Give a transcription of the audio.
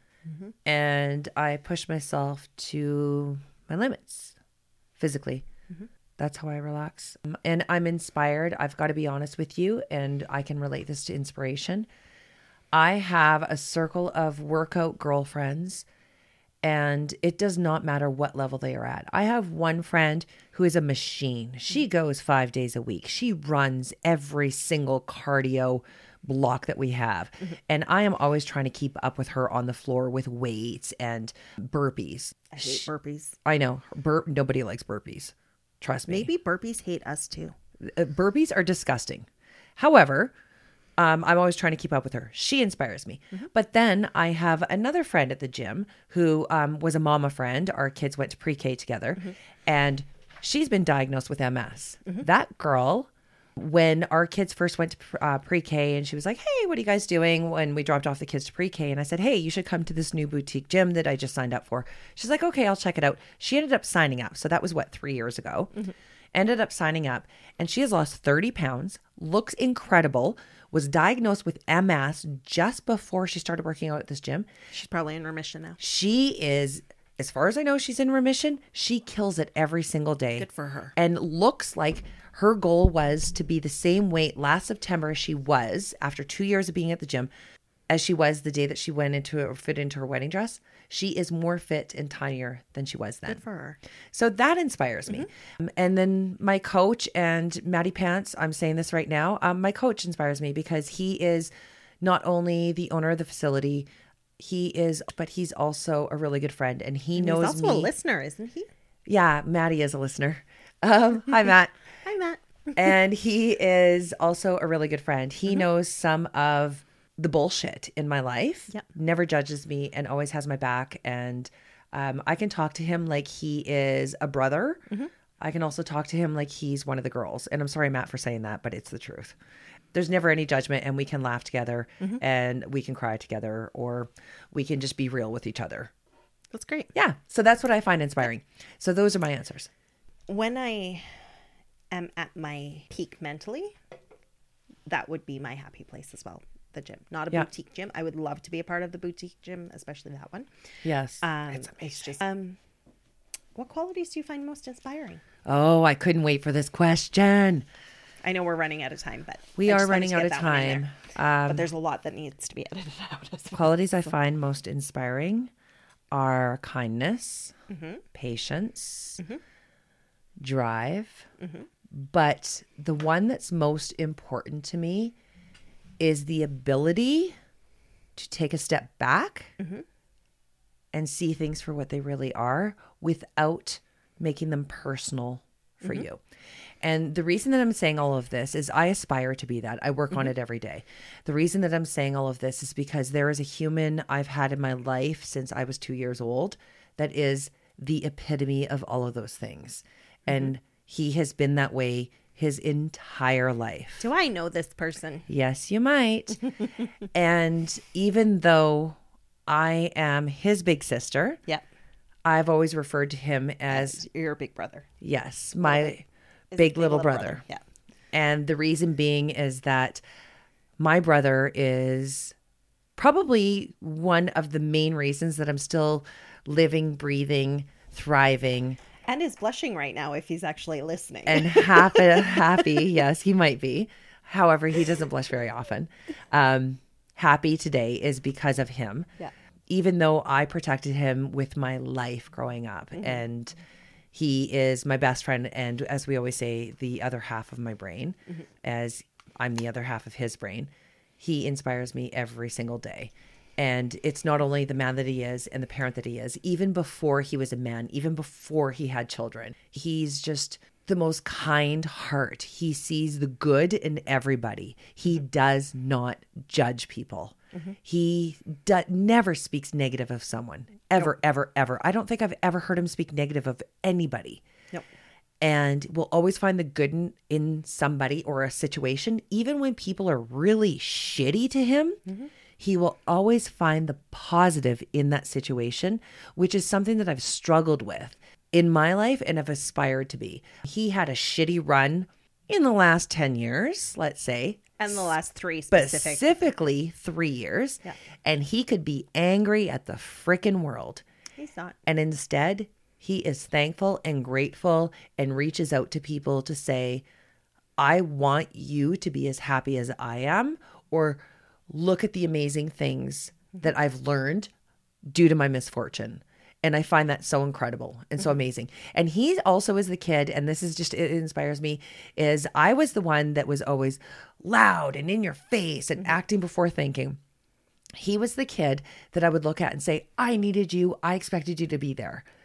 and I push myself to my limits physically. That's how I relax. Um, And I'm inspired. I've got to be honest with you, and I can relate this to inspiration. I have a circle of workout girlfriends, and it does not matter what level they are at. I have one friend who is a machine. She goes five days a week, she runs every single cardio block that we have. And I am always trying to keep up with her on the floor with weights and burpees. I hate burpees. I know. Bur- nobody likes burpees. Trust me. Maybe burpees hate us too. Uh, burpees are disgusting. However, um, I'm always trying to keep up with her. She inspires me. But then I have another friend at the gym who um, was a mama friend. Our kids went to pre K together, and she's been diagnosed with MS. That girl when our kids first went to uh, pre-K and she was like, "Hey, what are you guys doing?" When we dropped off the kids to pre-K, and I said, "Hey, you should come to this new boutique gym that I just signed up for." She's like, "Okay, I'll check it out." She ended up signing up, so that was what three years ago. Ended up signing up, and she has lost thirty pounds. Looks incredible. Was diagnosed with MS just before she started working out at this gym. She's probably in remission now. She is, as far as I know, she's in remission. She kills it every single day. Good for her. And looks like her goal was to be the same weight last September as she was after two years of being at the gym as she was the day that she went into or fit into her wedding dress. She is more fit and tinier than she was then. Good for her. So that inspires me. Mm-hmm. Um, and then my coach and Maddie Pants, I'm saying this right now, um, my coach inspires me because he is not only the owner of the facility, he is, but he's also a really good friend and he knows He's also me. a listener, isn't he? yeah, Maddie is a listener. Um, hi, Matt. Hi, Matt. and he is also a really good friend. He knows some of the bullshit in my life. Yep. Never judges me and always has my back. And um, I can talk to him like he is a brother. I can also talk to him like he's one of the girls. And I'm sorry, Matt, for saying that, but it's the truth. There's never any judgment, and we can laugh together and we can cry together, or we can just be real with each other. That's great. Yeah. So that's what I find inspiring. So those are my answers. When I am at my peak mentally, that would be my happy place as well. The gym, not a Yeah. boutique gym. I would love to be a part of the boutique gym, especially that one. Yes. Um, it's just um, what qualities do you find most inspiring? oh, I couldn't wait for this question. I know we're running out of time, but We I are just wanted running to out get of that one in time. Um, there. but there's a lot that needs to be edited out as well. Qualities I find most inspiring are kindness, patience, drive. But the one that's most important to me is the ability to take a step back and see things for what they really are without making them personal for you. And the reason that I'm saying all of this is I aspire to be that. I work on it every day. The reason that I'm saying all of this is because there is a human I've had in my life since I was two years old that is the epitome of all of those things. And he has been that way his entire life. Do I know this person? Yes, you might. and even though I am his big sister, Yeah. I've always referred to him as, Your big brother. yes, my big little, brother. Yeah. And the reason being is that my brother is probably one of the main reasons that I'm still living, breathing, thriving, And is blushing right now if he's actually listening. and happy. happy, yes, he might be. However, he doesn't blush very often. Um, happy today is because of him. Yeah. Even though I protected him with my life growing up, and he is my best friend, and as we always say, the other half of my brain, as I'm the other half of his brain. He inspires me every single day. And it's not only the man that he is and the parent that he is, even before he was a man, even before he had children, he's just the most kind heart. He sees the good in everybody. He does not judge people. He do- never speaks negative of someone, ever, ever, ever. I don't think I've ever heard him speak negative of anybody Nope. and will always find the good in, in somebody or a situation. Even when people are really shitty to him, Mm-hmm. he will always find the positive in that situation, which is something that I've struggled with in my life and have aspired to be. He had a shitty run in the last 10 years, let's say. And the last three specific. Specifically, three years, Yeah. and he could be angry at the frickin' world. He's not. And instead, he is thankful and grateful and reaches out to people to say, I want you to be as happy as I am, or look at the amazing things that I've learned due to my misfortune. And I find that so incredible and so amazing. And he also is the kid, and this is just, it inspires me, is I was the one that was always loud and in your face and acting before thinking he was the kid that I would look at and say, I needed you. I expected you to be there.